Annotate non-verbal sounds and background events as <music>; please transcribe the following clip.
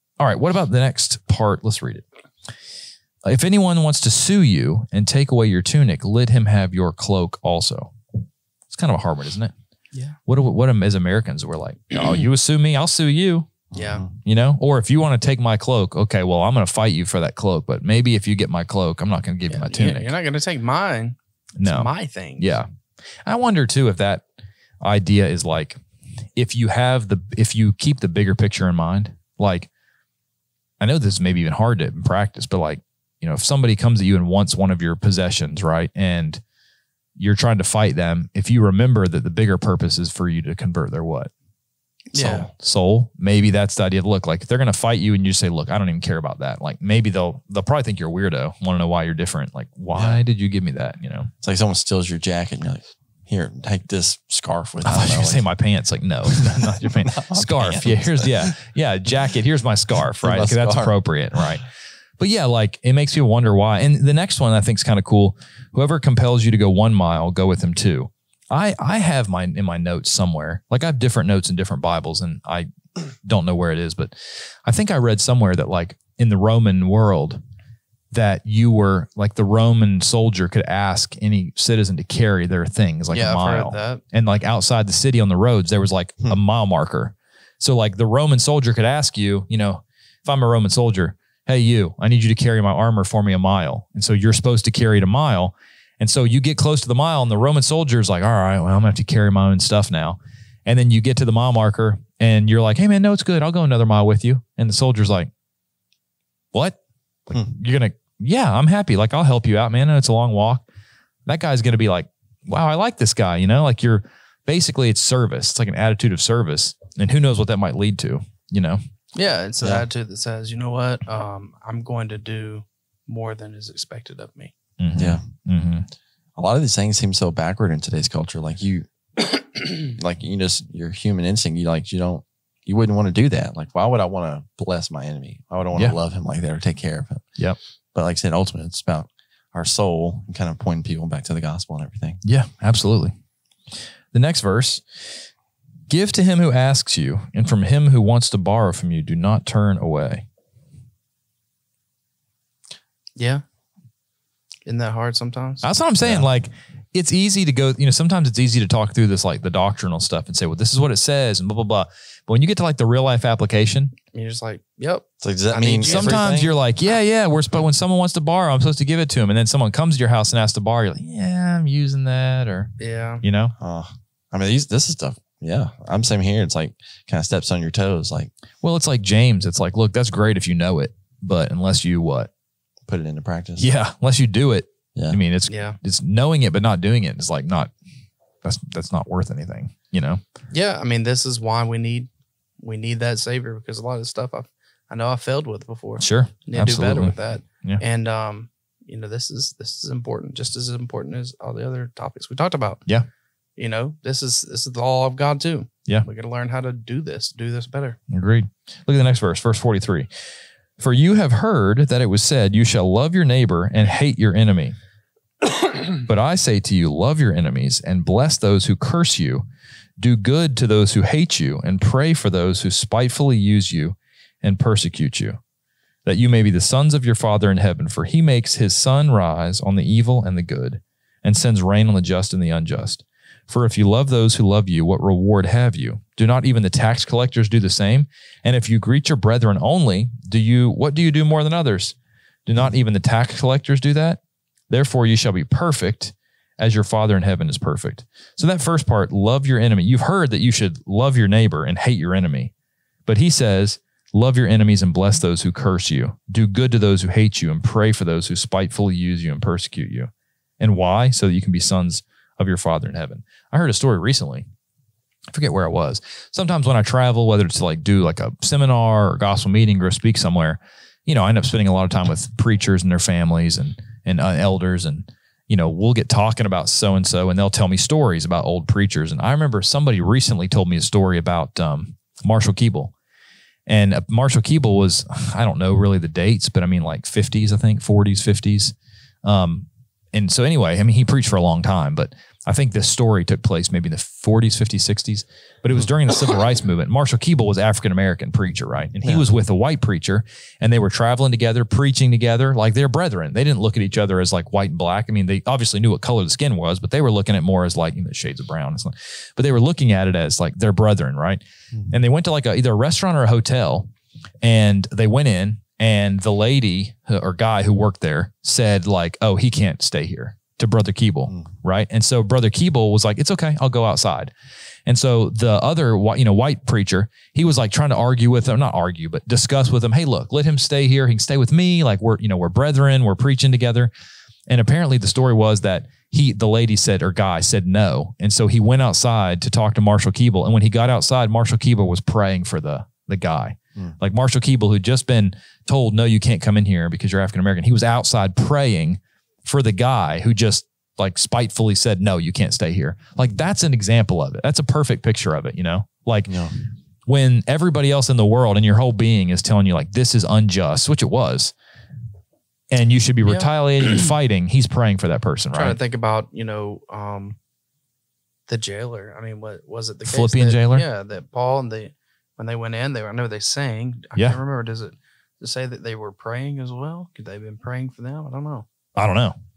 all right, what about the next part? Let's read it. If anyone wants to sue you and take away your tunic, let him have your cloak also. It's kind of a hard one, isn't it? Yeah. What what as Americans we're like, oh, you sue me, I'll sue you. Yeah. You know, or if you want to take my cloak, okay, well, I'm going to fight you for that cloak. But maybe if you get my cloak, I'm not going to give you my tunic. You're not going to take mine. It's no, my thing. yeah. I wonder too if that idea is like if you have the if you keep the bigger picture in mind, like I know this is maybe even hard to practice, but like, you know, if somebody comes at you and wants one of your possessions, right? And you're trying to fight them, if you remember that the bigger purpose is for you to convert their what? Yeah. Soul. Soul. Maybe that's the idea of look, like if they're gonna fight you and you say, Look, I don't even care about that, like maybe they'll they'll probably think you're a weirdo, want to know why you're different. Like, why did you give me that? You know? It's like someone steals your jacket and you're like, here, take this scarf with <laughs> I thought you were say my pants. Like, no, <laughs> not your pants. <laughs> Scarf. pants. Yeah, here's yeah, yeah, jacket. Here's my scarf, right? my 'Cause that's appropriate, right? But yeah, like it makes you wonder why. And the next one I think is kind of cool. Whoever compels you to go one mile, go with them too. I I have mine in my notes somewhere. Like I have different notes in different Bibles, and I <clears throat> don't know where it is, but I think I read somewhere that like in the Roman world, that you were like the Roman soldier could ask any citizen to carry their things like yeah, a mile I've heard that. and like outside the city on the roads there was like Hmm. a mile marker so like the roman soldier could ask you you know if i'm a roman soldier hey you i need you to carry my armor for me a mile. And so you're supposed to carry it a mile. And so you get close to the mile and the roman soldier's like all right well i'm gonna have to carry my own stuff now. And then you get to the mile marker and you're like hey man no it's good. I'll go another mile with you. And the soldier's like what? Like, Hmm. you're gonna yeah i'm happy. Like i'll help you out man. And it's a long walk. That guy's gonna be like wow i like this guy you know? Like you're basically it's service. It's like an attitude of service, and who knows what that might lead to. You know, Yeah, it's an Yeah. attitude that says, you know what, um, I'm going to do more than is expected of me. Mhm. Yeah. hmm A lot of these things seem so backward in today's culture. Like you, <coughs> like you just your human instinct. You like you don't. You wouldn't want to do that. Like, why would I want to bless my enemy? Why would I want Yeah. to love him like that or take care of him? Yep. But like I said, ultimately, it's about our soul and kind of pointing people back to the gospel and everything. Yeah, absolutely. The next verse Give to him who asks you, and from him who wants to borrow from you, do not turn away. Yeah. Isn't that hard sometimes? That's what I'm saying. Yeah. Like, it's easy to go, you know, sometimes it's easy to talk through this, like the doctrinal stuff and say, well, this is what it says, and blah, blah, blah. But when you get to like the real life application, You're just like, yep. It's like, does that I mean mean, sometimes everything? you're like, yeah, yeah, we're supposed, when someone wants to borrow, I'm supposed to give it to him. And then someone comes to your house and asks to borrow, you're like, yeah, I'm using that, or, Yeah. you know? Oh, I mean, these this is stuff. Yeah, I'm same here. It's like kind of steps on your toes. Like, Well, it's like James. It's like, look, that's great if you know it, but unless you what? Put it into practice. Yeah, unless you do it. Yeah. I mean, it's Yeah. it's knowing it but not doing it. it is like not that's that's not worth anything, you know. Yeah. I mean, this is why we need we need that savior because a lot of stuff I've I know I failed with before. Sure. Need to do better with that. Yeah. And um, you know, this is this is important, just as important as all the other topics we talked about. Yeah. You know, this is this is the law of God too. Yeah. We gotta learn how to do this, do this better. Agreed. Look at the next verse, verse 43. For you have heard that it was said, You shall love your neighbor and hate your enemy. <coughs> but I say to you, love your enemies and bless those who curse you. Do good to those who hate you and pray for those who spitefully use you and persecute you, that you may be the sons of your Father in heaven. For he makes his sun rise on the evil and the good and sends rain on the just and the unjust. For if you love those who love you, what reward have you? Do not even the tax collectors do the same? And if you greet your brethren only, do you what do you do more than others? Do not even the tax collectors do that? Therefore you shall be perfect as your Father in heaven is perfect. So that first part, love your enemy. You've heard that you should love your neighbor and hate your enemy. But he says, love your enemies and bless those who curse you. Do good to those who hate you and pray for those who spitefully use you and persecute you. And why? So that you can be sons of your Father in heaven. I heard a story recently. I forget where it was. Sometimes when I travel, whether it's to like do like a seminar or gospel meeting or speak somewhere, you know, I end up spending a lot of time with preachers and their families and and uh, elders and you know, we'll get talking about so and so and they'll tell me stories about old preachers. And I remember somebody recently told me a story about um, Marshall Keeble. And uh, Marshall Keeble was, I don't know really the dates, but I mean like 50s, I think, 40s, 50s. Um, and so anyway, I mean, he preached for a long time, but I think this story took place maybe in the 40s, 50s, 60s, but it was during the civil rights movement. Marshall Keeble was African American preacher, right? And he Yeah. was with a white preacher and they were traveling together, preaching together like they're brethren. They didn't look at each other as like white and black. I mean, they obviously knew what color the skin was, but they were looking at more as like, you know, shades of brown. and stuff. But they were looking at it as like their brethren, right? Hmm. And they went to like a, either a restaurant or a hotel and they went in and the lady or guy who worked there said like, "Oh, he can't stay here." To brother Keeble, Mm. right? And so brother Keeble was like, "It's okay, I'll go outside." And so the other, you know, white preacher, he was like trying to argue with him, not argue, but discuss with him. Hey, look, let him stay here. He can stay with me. Like we're, you know, we're brethren. We're preaching together. And apparently the story was that he, the lady said, or guy said no. And so he went outside to talk to Marshall Keeble. And when he got outside, Marshall Keeble was praying for the, the guy. Mm. Like Marshall Keeble, who'd just been told, no, you can't come in here because you're African American. He was outside praying for the guy who just like spitefully said, no, you can't stay here. Like that's an example of it. That's a perfect picture of it, you know? Like know, when everybody else in the world and your whole being is telling you like this is unjust, which it was, and you should be Yeah. retaliating and fighting, he's praying for that person, trying right? to think about, you know, um the jailer. I mean, what was it the case Philippian that- jailer? Yeah, that Paul and they when they went in, they were, I know they sang. I Yeah. can't remember. Does it to say that they were praying as well? Could they have been praying for them? I don't know. I don't know.